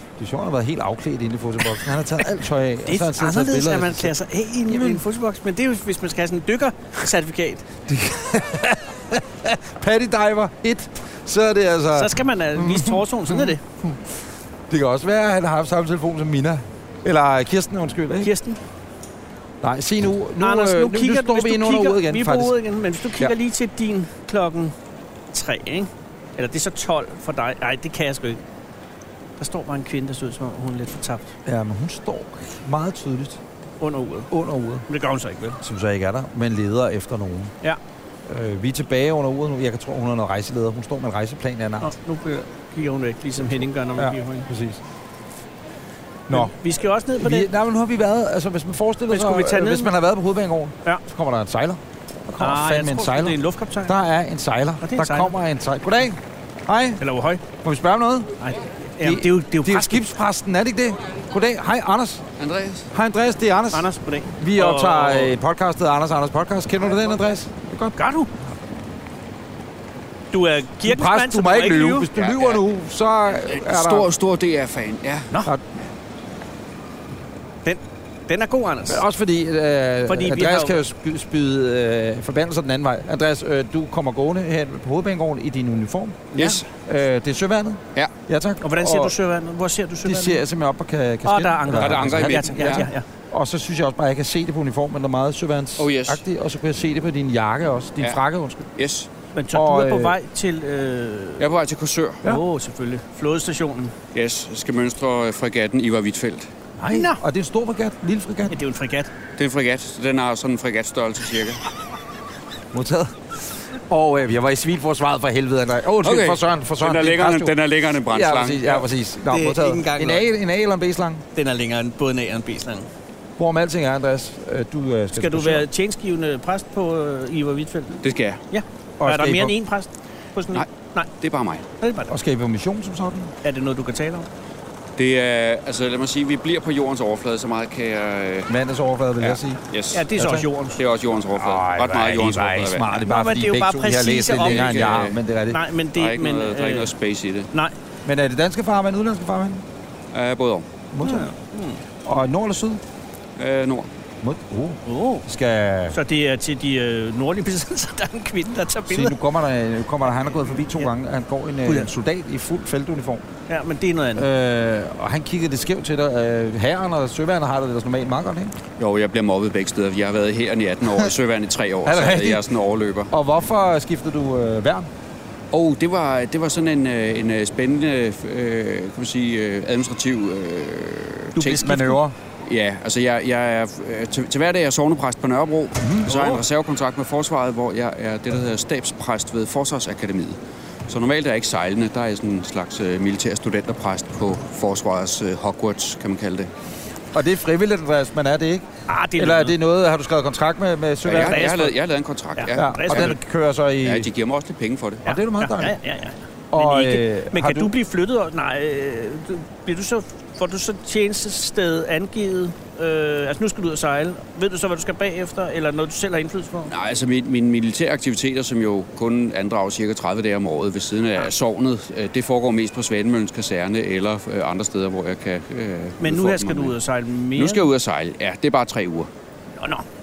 Det er sjovt, han har været helt afklædt inde i fotoboksen. Han har taget alt tøj af. Det er anderledes, at man klæder sig af i en, Jamen. en fotoboks, men det er jo, hvis man skal have sådan en dykkercertifikat. Paddy Diver 1. Så er det altså... Så skal man uh, vise torsoen, sådan er det. Mm. Det kan også være, at han har haft samme telefon som Mina. Eller øh, Kirsten, undskyld. Ikke? Kirsten, Nej, se nu. nu, Nu, Anders, øh, nu, kigger, nu står hvis vi du ind under kigger, uret igen, vi er på faktisk. uret igen, men hvis du kigger Ja. lige til din klokken 3, ikke? Eller det er så 12 for dig. Nej, det kan jeg sgu ikke. Der står bare en kvinde, der ser ud som om, hun er lidt fortabt Ja, men hun står meget tydeligt under uret. under uret, Men det gør hun så ikke, vel? som så ikke er der, men leder efter nogen. Ja. Øh, vi er tilbage under uret nu. Jeg kan tro, hun er noget rejseleder. Hun står med en rejseplan af en Nå, art. nu begynder- kigger hun væk, ligesom Henning gør, når man ja. kigger på hende. præcis. Nå, Men Vi skal også ned på vi, det. nej, men nu har vi været, altså hvis man forestiller Men skulle vi sig, tage øh, ned? hvis man har været på hovedbanegården, Ja. så kommer der en sejler. Der kommer Ah, jeg fandme tror, en det er sejler. en luftkaptajn. Der er en sejler. Og det er en der sejler. kommer en sejler. Goddag. Hej, Eller hvor høj? må vi spørge om noget? Nej, Jamen, det, er jo, det er jo det er jo præsten. skibspræsten, er det ikke det? Goddag. Hej, Anders. Andreas? Hej, Andreas. Det er Anders. Anders, goddag. Vi Og- optager øh, en podcast, der hedder Anders og Anders Podcast. Kender du den, Andreas? Det er godt. Gør du? Du er Du er kirkens mand, præst, du så må ikke lyve. Hvis lyve. du lyver nu, så er der... Stor, stor DR-fan, ja. Den, den er god, Anders. Også fordi, øh, Fordi vi fordi har Andreas jo- kan jo sp- spyde øh, forbandelser den anden vej. Andreas, øh, du kommer gående her på hovedbanegården i din uniform. Yes. Øh, det er søværnet. Ja. Ja, tak. Og hvordan ser du søvandet? Hvor ser du Det søvandet? ser jeg simpelthen op på ka- kasketten. Åh, oh, der er anker. Der er anker i Ja, midten. tak. ja, ja, ja. Og så synes jeg også bare, at jeg kan se det på uniformen, der er meget søværnsagtigt. Oh, yes. Og så kan jeg se det på din jakke også. Din Ja. frakke, undskyld. Yes. Men så Og, du er på øh, vej til... Øh... Jeg er på vej til Korsør. Ja. Ja. Åh, oh, selvfølgelig. Flådestationen. Yes, jeg skal mønstre øh, fregatten Ivar Wittfeldt. Nej. Nå. Og det er en stor fregat, en lille fregat. Ja, det er jo en fregat. Det er en fregat, så den har sådan en fregatstørrelse cirka. Modtaget. Og øh, jeg var i civilforsvaret for helvede, André. Åh, undskyld, okay. for Søren, for Søren. Den er Det er længere, præst, end- jo. den er længere end en Ja, brændslange. præcis. Ja, præcis. Nå, Det er modtaget. ikke engang en, A, løgn. en A eller en B-slange? Den er længere end både en A og en B-slange. Hvorom alting er, Andreas, øh, du øh, skal, Skal du på søen. være tjenestgivende præst på øh, Ivar Wittfeldt? Det skal jeg. Ja. Og er skal der I mere på- end én præst? På sådan en- Nej. Nej, Det er bare mig. det er, bare det. Og skal I på mission som sådan? er det noget, du kan tale om? Det er, altså lad mig sige, vi bliver på jordens overflade, så meget kan jeg... øh, Mandens overflade, vil ja. jeg sige. Yes. Ja, det er så også jorden. Det er også jordens overflade. Ret meget jordens overflade. hvad? smart. Det er Nå, bare, men fordi det er jo begge bare to I har læst præcise det længere, end jeg oplæg. har, men det er rigtigt. Nej, men det... Der er ikke, men, noget, der er ikke øh, noget space i det. Nej, Men er det danske farvand, udenlandske farvand? Uh, både om. Modtaget. Mm. Og nord eller syd? Uh, nord. Mod. Oh. oh. Skal... så det er til de øh, nordlige besættelser, der er en kvinde, der tager Se, billeder. nu kommer der, kommer der, han er gået forbi to Ja. gange. Han går en, Gud, øh, ja. en soldat i fuld feltuniform. Ja, men det er noget andet. Øh, og han kiggede lidt skævt til dig. Øh, herren og søværende har det ellers normalt meget godt, ikke? Jo, jeg bliver mobbet begge steder. Jeg har været her i 18 år, i søværende i 3 år, Er det så jeg er rigtigt? sådan en overløber. Og hvorfor skiftede du øh, værn? Og det var, det var sådan en, øh, en øh, spændende, øh, kan man sige, øh, administrativ øh, Du ting. manøvre. Ja, altså jeg, jeg er, øh, til, til hverdag er jeg sovnepræst på Nørrebro, mm. og så har jeg en reservekontrakt med forsvaret, hvor jeg er det, der hedder stabspræst ved Forsvarsakademiet. Så normalt er jeg ikke sejlende, der er jeg sådan en slags øh, militær studenterpræst på forsvarets øh, Hogwarts, kan man kalde det. Og det er frivilligt, Andreas, man er det ikke? Ah, det er Eller er noget det noget, har du skrevet kontrakt med, med Ja, jeg, søværende? jeg, har lavet, jeg har lavet en kontrakt, Ja. ja. Ja, ja. og den kører så i... Ja, de giver mig også lidt penge for det. Og det er du meget ja, dejligt. ja, ja, ja. Men, ikke. men øh, har kan du... blive flyttet? over- Nej, øh, du, bliver du så, får du så tjenestested angivet? Øh, altså, nu skal du ud og sejle. Ved du så, hvad du skal bagefter, eller noget, du selv har indflydelse på? Nej, altså min, mine militære aktiviteter, som jo kun andrager cirka 30 dage om året ved siden af sovnet, øh, det foregår mest på Svanemøllens kaserne eller øh, andre steder, hvor jeg kan... Øh, Men nu udfordre her skal du mig ud med. og sejle mere. Nu skal jeg ud og sejle. Ja, det er bare tre uger. Nå, nå.